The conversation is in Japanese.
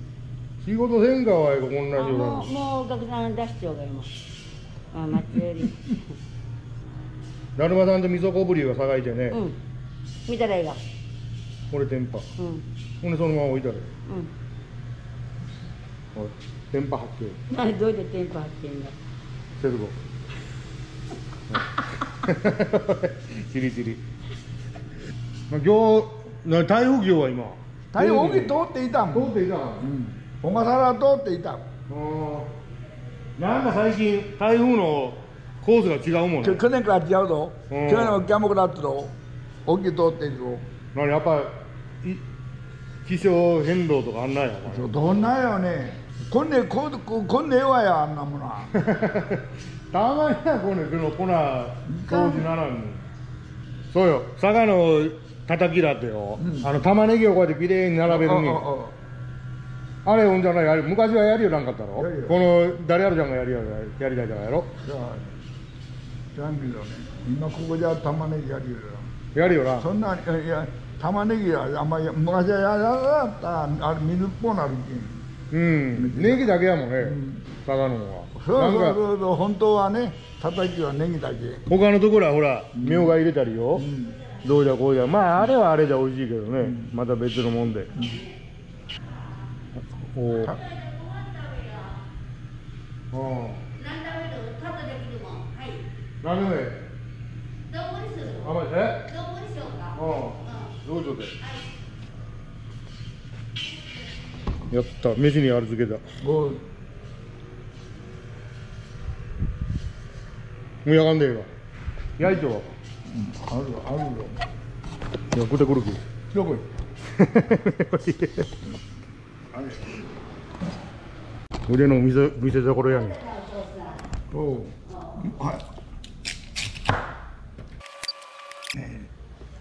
仕事せんかわいここんなあにもうもうお客さん出しちゃうが今あ松よりだるまさんと味噌こぶりが栄えてね、うん。見たらいいがこれ天パうん。ほんでそのまま置いたらうん。おい天パ発見。まあどうやってテンポ発見が節子チリチリ。まあ今日な台風業は今。太陽帯通っていたもん、通っていた。のうん、小笠原通っていた。なんか最近台風のコースが違うもんね。去去年から違うぞ、うん。去年はキャモクラットと大きい通っているぞ何やっぱい気象変動とかあんなんやどんなんよね。こんねこうここんねえわやあんなものは。前 たまにやこれその粉掃除ならんの。そうよ。佐賀の叩きだってよ、うん。あの玉ねぎをこうやってきれいに並べるにああああれほんじゃないやる昔はやりよらんかったろ？この誰やるちゃんがやりややりたいからやろ？じゃあじゃあけどね今ここじゃ玉ねぎやるよやるよなそんないや玉ねぎはあんまり昔はやらなかった。あれ水っぽなるけんうん。ネギだけやもんね、ん。佐賀のは。そうそうそう。そう本当はね叩きはネギだけ。他のところはほらみょうが入れたりよ、うん。どうじゃこうじゃ。まああれはあれで美味しいけどね、また別のもんで、おおたああ。あうか。ああ。どうぞでやった。飯にある漬けだ。もうもうやがんでええわ。焼いてはあるあるよいや食ってくるきどこへ 腕の見せ見せ所やねん。おう。はい。ねえ。